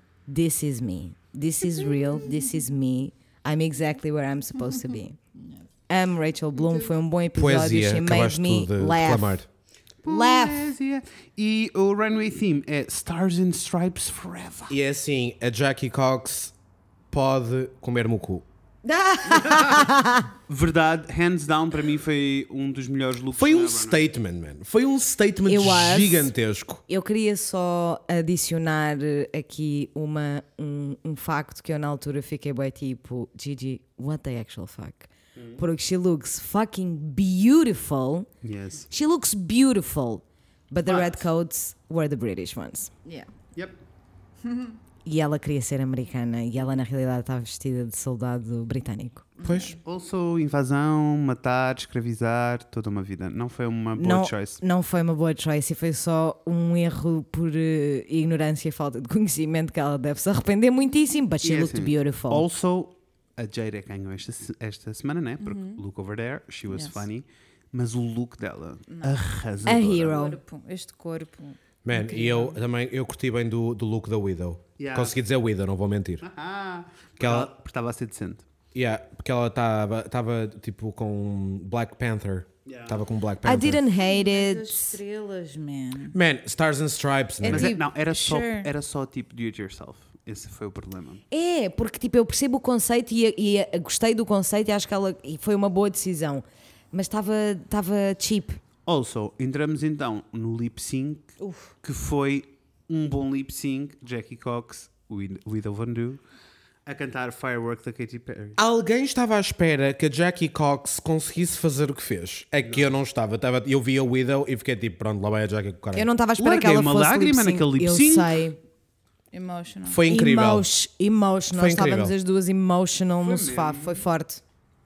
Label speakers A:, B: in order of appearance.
A: This is me This is real, this is me I'm exactly where I'm supposed to be Amo Rachel Bloom, foi um bom episódio
B: Poesia,
A: She made
B: acabaste
A: me
B: tu de
A: laugh
B: reclamar.
A: Laugh
C: E o runway theme é Stars and Stripes Forever.
B: E é assim, a Jackie Cox pode comer-me o cu.
C: Verdade, hands down, para mim foi um dos melhores looks. é?
B: Foi
C: da
B: um
C: Runway.
B: statement, man. Foi um statement
A: Eu acho-
B: gigantesco.
A: Eu queria só adicionar eh, aqui uma, um, um facto que eu na altura fiquei bem tipo, Gigi, what the actual fuck?
C: Uhum.
A: Porque she looks fucking beautiful.
C: Yes.
A: She looks beautiful. But the
C: But-
A: red coats were the British ones.
D: Yeah.
C: Yep.
A: E ela queria ser americana e ela na realidade estava vestida de soldado britânico.
B: Pois.
C: Also, invasão, matar, escravizar, toda uma vida. Não foi uma boa
A: não,
C: choice.
A: não foi uma boa choice e foi só um erro por eh, ignorância e falta de conhecimento que ela deve se arrepender muitíssimo. But she
C: E é
A: looked
C: assim,
A: beautiful.
C: Also, a Jada ganhou esta, se- esta semana, né? Porque
A: Uhum.
C: look over there, she was funny. Mas o look dela, arrasadora.
A: A hero.
D: Corpo, este corpo.
B: Man, e eu também, eu curti bem do, do look da Widow.
C: Yeah.
B: Consegui dizer Widow, não vou mentir.
C: Ah, porque
B: Que ela-
C: ela porque estava a ser decente.
B: Yeah, porque ela estava tipo com Black Panther. Estava com Black
A: I
B: Panther.
A: didn't hate
D: As
A: it.
D: estrelas, man.
B: Man, Stars and Stripes, né?
C: Mas é-
D: tipo,
C: não, era só,
D: sure.
C: era só tipo do it yourself. Esse foi o problema.
A: É, porque tipo, eu percebo o conceito e, e, eh, gostei do conceito e acho que ela e foi uma boa decisão. Mas estava estava cheap.
C: Also, entramos então no lip sync, que foi um bom lip sync. Jackie Cox, Wid- Widow Van Du, a cantar Firework da Katy Perry.
B: Alguém estava à espera que a Jackie Cox conseguisse fazer o que fez. É que eu não estava. estava eu vi a Widow e fiquei tipo, pronto, lá vai a Jackie Cox.
A: Eu não estava à espera que
C: Larguei
A: ela
C: uma
A: fosse
C: lágrima
A: lip-sync.
C: naquele
A: Eu
C: lip-sync.
A: sei.
D: Emotional.
B: Foi incrível.
A: Emotion, emotion.
B: Foi
A: Nós estávamos
B: incrível.
A: as duas emotional no sofá. Foi forte.